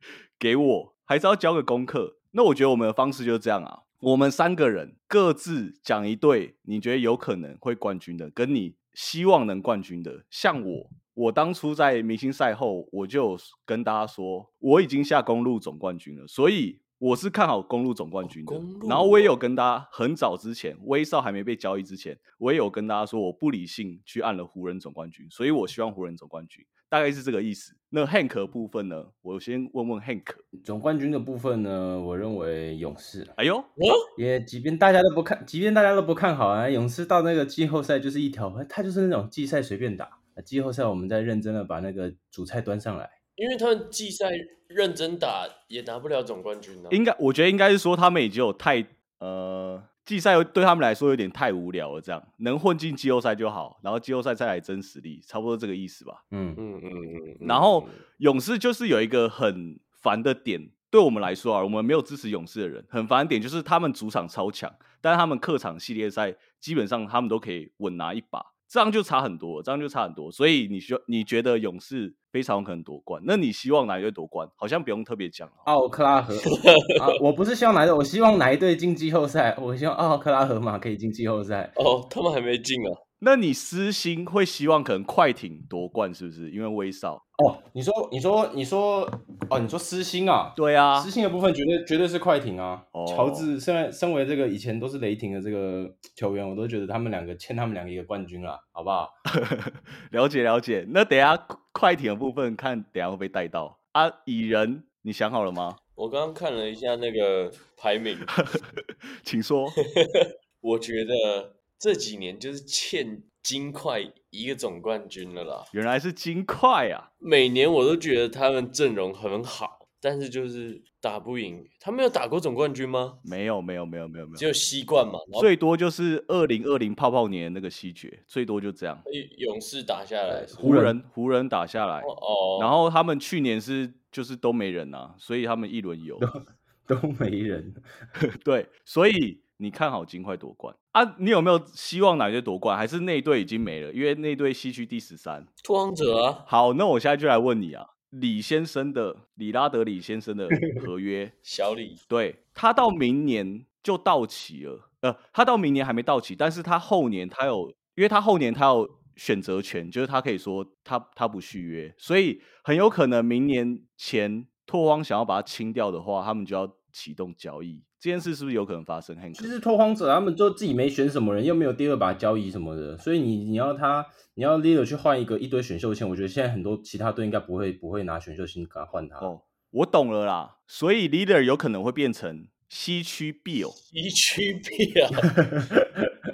给我，还是要交个功课。那我觉得我们的方式就是这样啊，我们三个人各自讲一对你觉得有可能会冠军的，跟你希望能冠军的。像我，我当初在明星赛后，我就有跟大家说我已经下公路总冠军了，所以我是看好公路总冠军的。公路然后我也有哦跟大家很早之前，威少还没被交易之前，我也有跟大家说我不理性去按了湖人总冠军，所以我希望湖人总冠军，大概是这个意思。那 Hank 的部分呢，我先问问 Hank。 总冠军的部分呢，我认为勇士，啊哎呦，也即便大家都不看，即便大家都不看好啊，勇士到那个季后赛就是一条，他就是那种季赛随便打，啊季后赛我们再认真的把那个主菜端上来。因为他们季赛认真打也拿不了总冠军啊呢、应该我觉得应该是说他们已经有太呃季赛有对他们来说有点太无聊了，这样能混进季后赛就好，然后季后赛再来争实力，差不多这个意思吧。嗯，嗯嗯嗯嗯然后嗯勇士就是有一个很烦的点，对我们来说啊，我们没有支持勇士的人，很烦的点就是他们主场超强，但是他们客场系列赛基本上他们都可以稳拿一把，这样就差很多了，这样就差很多。所以你说你觉得勇士非常有可能夺冠，那你希望哪一队夺冠？好像不用特别讲了。哦奥克拉荷啊，我不是希望哪一队，我希望哪一队进季后赛，我希望奥克拉荷马可以进季后赛。哦，他们还没进啊，那你私心会希望可能快艇夺冠是不是？因为威少。哦，你说，你说，你说，哦，你说私心啊？对啊私，信的部分绝对绝对是快艇啊！哦乔治虽然身为这个以前都是雷霆的这个球员，我都觉得他们两个欠他们两个一个冠军啦，好不好？ 了解了解。那等一下快艇的部分看等一下会不会带到啊？蚁人，你想好了吗？我刚刚看了一下那个排名，请说。我觉得这几年就是欠金块一个总冠军了啦。原来是金块啊！每年我都觉得他们阵容很好，但是就是打不赢。他们有打过总冠军吗？没有没有没有没有没只有，有西冠嘛，然后最多就是二零二零泡泡年那个西决，最多就这样。被勇士打下来。是不是湖湖人人湖人打下来，哦，然后他们去年是就是都没人啊，所以他们一轮游。都没人，对，所以你看好金块夺冠啊？你有没有希望哪队夺冠？还是那队已经没了？因为那队西区第十三。拓荒者啊，好，那我现在就来问你啊，李先生的里拉德里先生的合约，小李对他到明年就到期了，呃，他到明年还没到期，但是他后年他有，因为他后年他有选择权，就是他可以说他他不续约，所以很有可能明年前拓荒想要把他清掉的话，他们就要启动交易，这件事是不是有可能发生？Hank，其实拓荒者他们就自己没选什么人，又没有第二把交易什么的，所以你你要他你要 leader 去换一个一堆选秀签，我觉得现在很多其他队应该不会不会拿选秀签给他换他。哦，我懂了啦，所以 leader 有可能会变成西区 Bill，西区 B 啊，